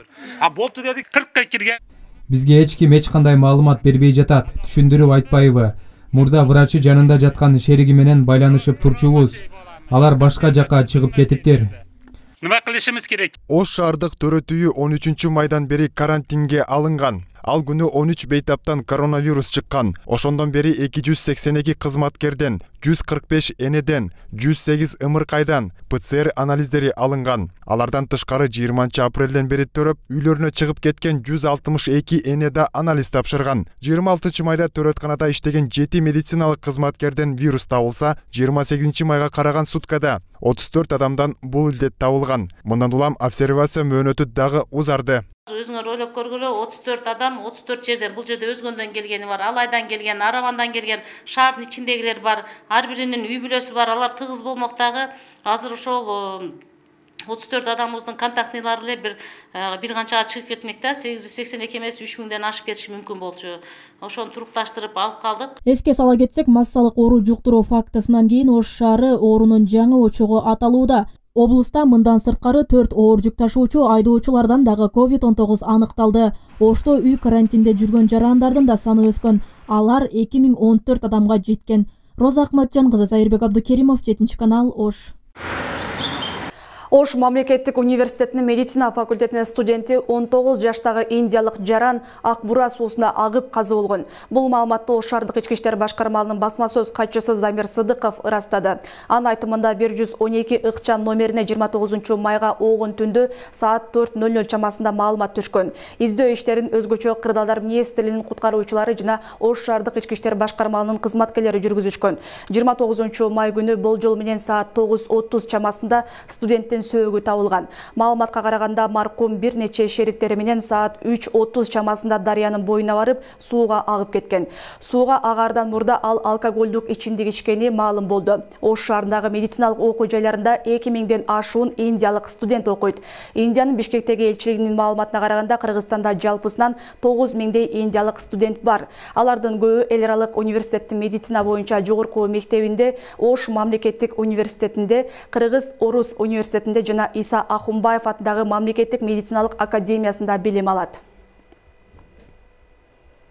А болупту дедик кыркка кирген. Бизге эч ким эч кандай маалымат бербей жатат түшүндүрүп айтпайбы. Мурда врачы жанында жаткан шериги менен байланышып турчубуз. Алар башка жака чыгып кетиптир нема кылышыбыз керек ош шаардык төрөт үйү он үчүнчү майдан бери карантинге алынган ал күнү он үч бейтаптан коронавирус чыккан ошондон бери эки жүз сексен эки кызматкерден жүз кырк беш энеден жүз сегиз ымыркайдан пцр анализдери алынган. Алардан тышкары жыйырманчы апрелден бери төрөп үйлөрүнө чыгып кеткен жүз алтымыш эки эне да анализ тапшырган. жыйырма алтынчы майда төрөтканада иштеген жети медициналык кызматкерден вирус табылса жыйырма сегизинчи майга караган суткада отуз төрт адамдан бул илдет табылган. Мындан улам обсервация мөөнөтү дагы узарды. Өзүңөр ойлоп көргүлө отуз төрт адам отуз төрт жерден бул жерде өзгөндөн келгени бар алайдан келген аравандан келген шаардын ичиндегилер бар ар биринин үй бүлөсү бар алар тыгыз болмок дагы азыр ошол отуз төрт адамыбыздын контактныйлары эле бир бир канчага чыгып кетмек да сегиз жүз сексен эки эмес үч миңден ашып кетиши мүмкүн болчу. Ошону турукташтырып алып калдык. Эске сала кетсек массалык оору жуктуруу фактысынан кийин ош шаары оорунун жаңы очогу аталууда. Облуста мындан сырткары төрт оор жүк ташуучу айдоочулардан дагы ковид он тогуз аныкталды. Ошто үй карантинде жүргөн жарандардын да саны өскөн. Алар эки миң он төрт адамга жеткен. Роза акматжан кызы зайырбек абдыкеримов жетинчи канал ош Ош мамлекеттик университетинин медицина факультетинин студенти 19 жаштагы индиялык жаран ак бура суусуна агып каза болгон. Бул маалыматты Ош шаардык ички иштер башкармалынын басма сөз катчысы Замир Сыдыков ырастады. Анын айтымында 112 ыкчам номерине 29 майга оогун түндө саат 4:00 чамасында маалымат түшкөн. Издөө иштерин өзгөчө кырдаалдар министрлигинин куткаруучулары жана Ош шаардык ички иштер башкармалынын кызматкерлери жүргүзүшкөн. 29 май күнү болжол менен саат 9:30 чамасында студенттин сөөгү табылган. Маалыматка караганда маркум бир нече шериктери менен саат үч отуз чамасында дарыянын боюна барып сууга агып кеткен. Сууга агаардан мурда ал алкоголдук ичимдик ичкени маалым болду. Ош шаарындагы медициналык окуу жайларында эки миңден ашуун индиялык студент окуйт. Индиянын бишкектеги элчилигинин маалыматына караганда кыргызстанда жалпысынан тогуз миңдей индиялык студент бар. Алардын көбү эл аралык университеттин медицина боюнча жогорку мектебинде ош мамлекеттик университетинде кыргыз орус университетинде жана иса ахунбаев атындагы мамлекеттик медициналык академиясында билим алат